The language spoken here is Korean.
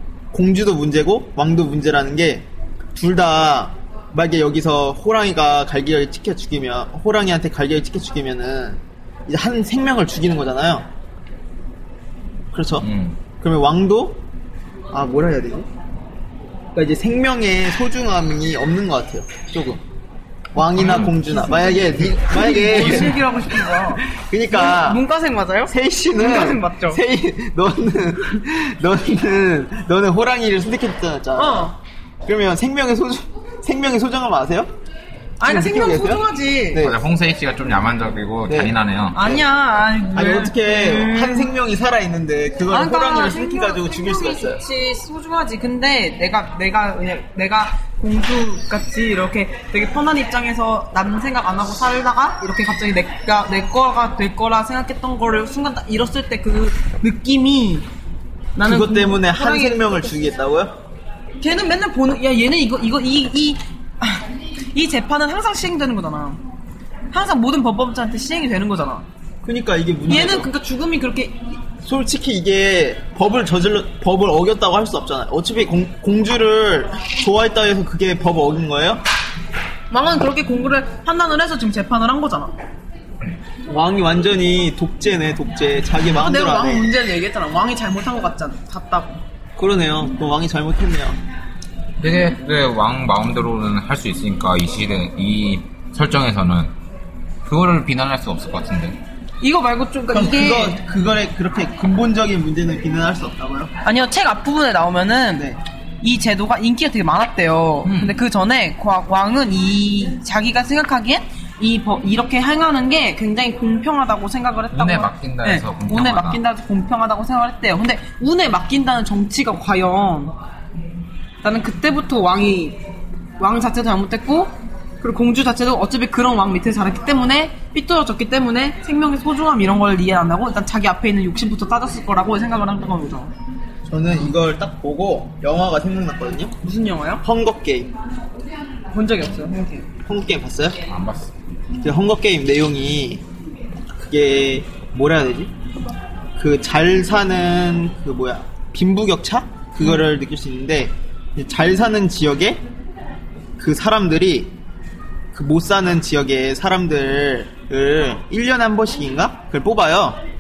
공주도 문제고 왕도 문제라는 게 둘 다 만약에 여기서 호랑이가 갈기를 찍혀 죽이면 호랑이한테 갈기를 찍혀 죽이면은 이제 한 생명을 죽이는 거잖아요. 그렇죠. 음. 그러면 왕도 아 뭐라 해야 되지? 그러니까 이제 생명의 소중함이 없는 것 같아요. 조금 왕이나 아, 공주나 만약에 니- 뭘 만약에 뭐 얘기하고 싶은 거야? 그러니까 문과생 맞아요? 세이 문과생 씨는 맞죠? 세이 너는 너는 너는 호랑이를 선택했잖아. 어. 그러면 생명의 소중 생명의 소중함 아세요? 아니 그러니까 지금 생명 느끼고 계세요? 소중하지. 네. 맞아, 홍세희 씨가 좀 야만적이고 네. 잔인하네요. 아니야. 아니, 아니 왜? 어떻게 한 생명이 살아 있는데 네. 그걸 음. 아, 그러니까 호랑이를 생명- 선택해가지고 죽일 수가 생명이 있어요. 좋지, 소중하지. 근데 내가 내가 그냥 내가 공주 같이 이렇게 되게 편한 입장에서 남 생각 안 하고 살다가 이렇게 갑자기 내가 내 거가 될 거라 생각했던 거를 순간 딱 잃었을 때 그 느낌이 나는 그것 때문에 한 호랑이를 생명을 선택했어. 죽이겠다고요? 걔는 맨날 보는 야 얘는 이거 이거 이 이 이 재판은 항상 시행되는 거잖아. 항상 모든 법범자한테 시행이 되는 거잖아. 그러니까 이게 문제. 얘는 그러니까 죽음이 그렇게 솔직히 이게 법을 저질러 법을 어겼다고 할 수 없잖아요. 어차피 공, 공주를 좋아했다 해서 그게 법을 어긴 거예요? 왕은 그렇게 공부를 판단을 해서 지금 재판을 한 거잖아. 왕이 완전히 독재네 독재. 자기 아, 마음대로 내가 왕 안 해. 문제를 얘기했잖아. 왕이 잘못한 것 같잖아. 같다고. 그러네요. 또 왕이 잘못했네요. 되게 근데 왕 마음대로는 할 수 있으니까 이 시대 이 설정에서는 그거를 비난할 수 없을 것 같은데. 이거 말고 좀 그러니까 그럼 이게 그거 그거에 그렇게 근본적인 문제는 비난할 수 없다고요? 아니요 책 앞부분에 나오면은 네. 이 제도가 인기가 되게 많았대요. 음. 근데 그 전에 과- 왕은 이 자기가 생각하기엔 이 버- 이렇게 행하는 게 굉장히 공평하다고 생각을 했다고 운에 맡긴다 해서 공평하다. 운에 맡긴다 해서 공평하다고 생각을 했대요. 근데 운에 맡긴다는 정치가 과연 나는 그때부터 왕이 왕 자체도 잘못됐고 그리고 공주 자체도 어차피 그런 왕 밑에 자랐기 때문에 삐뚤어졌기 때문에 생명의 소중함 이런 걸 이해 안 하고 일단 자기 앞에 있는 욕심부터 따졌을 거라고 생각을 한 거죠. 저는 이걸 딱 보고 영화가 생각났거든요. 무슨 영화요? 헝거 게임. 본 적이 없어요. 생각해. 헝거 게임 봤어요? 안 봤어. 그 헝거 게임 내용이 그게 뭐라 해야 되지? 그 잘 사는 그 뭐야 빈부격차 그거를 음. 느낄 수 있는데 이제 잘 사는 지역에 그 사람들이 그 못 사는 지역의 사람들을 1년에 한 번씩인가? 그걸 뽑아요.